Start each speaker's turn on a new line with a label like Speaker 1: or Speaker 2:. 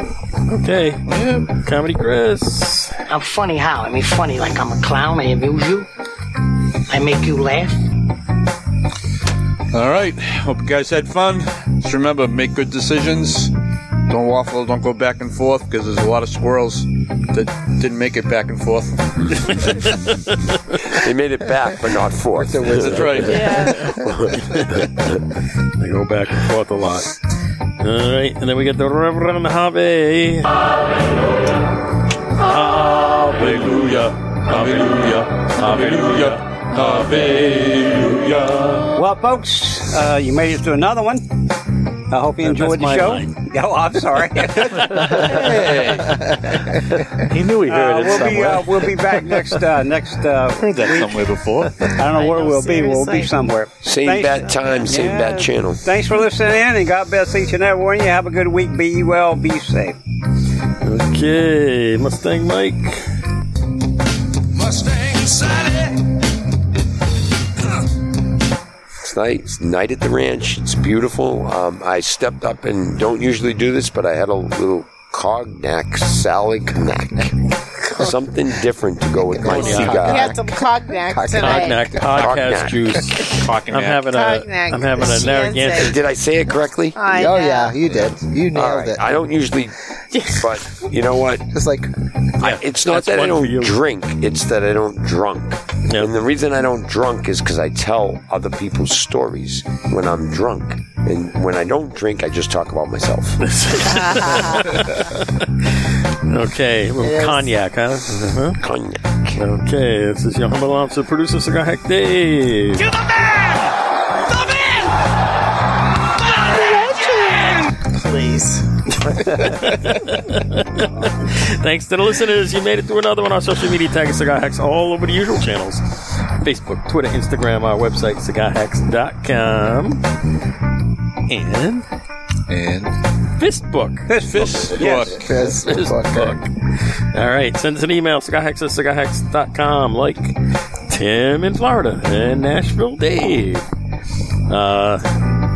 Speaker 1: Okay. Comedy Chris.
Speaker 2: I'm funny how? I mean, funny like I'm a clown. I amuse you. I make you laugh.
Speaker 3: All right. Hope you guys had fun. Just remember, make good decisions. Don't waffle. Don't go back and forth because there's a lot of squirrels that didn't make it back and forth.
Speaker 4: They made it back, but not forth.
Speaker 3: That's right.
Speaker 5: Yeah.
Speaker 1: They go back and forth a lot. All right, and then we got the Reverend Harvey.
Speaker 3: Hallelujah. Hallelujah. Hallelujah. Hallelujah.
Speaker 6: Well, folks, uh, you made it to another one. I hope you
Speaker 1: That-
Speaker 6: enjoyed
Speaker 1: that's my
Speaker 6: the show.
Speaker 1: line.
Speaker 6: Oh, I'm sorry.
Speaker 7: He knew he heard
Speaker 6: Uh,
Speaker 7: it
Speaker 6: we'll, be,
Speaker 7: somewhere.
Speaker 6: uh, we'll be back next uh, next. Uh,
Speaker 3: Heard that somewhere before.
Speaker 6: I don't know where
Speaker 5: know,
Speaker 6: we'll be. We'll be
Speaker 5: seriously.
Speaker 6: somewhere.
Speaker 4: Same
Speaker 6: Thanks-
Speaker 4: bad time, same
Speaker 6: Yeah.
Speaker 4: bad channel.
Speaker 6: Thanks for listening in, and God bless each and every one of you. Have a good week. Be well. Be safe.
Speaker 1: Okay, Mustang Mike.
Speaker 4: It's night, it's night at the ranch. It's beautiful. Um, I stepped up and don't usually do this, but I had a little cognac, salad knack. Something different to go with my
Speaker 5: We
Speaker 4: cigar.
Speaker 5: had some cognac tonight.
Speaker 1: Cognac podcast
Speaker 4: Cognac.
Speaker 1: juice.
Speaker 3: Talking
Speaker 1: I'm having a.
Speaker 5: Cognac.
Speaker 1: am having a
Speaker 5: She
Speaker 1: Narragansett.
Speaker 5: is
Speaker 4: Did I say it correctly?
Speaker 5: I
Speaker 8: Oh,
Speaker 5: know.
Speaker 8: yeah, you did. You nailed
Speaker 4: All right.
Speaker 8: it.
Speaker 4: I don't usually, but you know what?
Speaker 8: Just like,
Speaker 4: I, it's not
Speaker 1: that's
Speaker 4: that I
Speaker 1: one for
Speaker 4: don't
Speaker 1: you.
Speaker 4: drink. It's that I don't drunk.
Speaker 1: Yeah.
Speaker 4: And the reason I don't drunk is because I tell other people's stories when I'm drunk. And when I don't drink, I just talk about myself.
Speaker 1: Okay, well,
Speaker 5: Yes.
Speaker 1: cognac, huh? Uh-huh.
Speaker 4: Cognac.
Speaker 1: Okay, this is your humble officer, producer, Cigar Hack Dave.
Speaker 5: Please.
Speaker 1: Thanks to the listeners. You made it through another one on social media. Tag us Cigar Hacks all over the usual channels Facebook, Twitter, Instagram, our website, cigarhacks.com. And
Speaker 3: And
Speaker 1: Fistbook.
Speaker 6: Fist, fist, yes.
Speaker 8: this fucker.
Speaker 1: All right, send us an email, cigarhacks at cigarhacks.com, like Tim in Florida and Nashville Dave. Uh,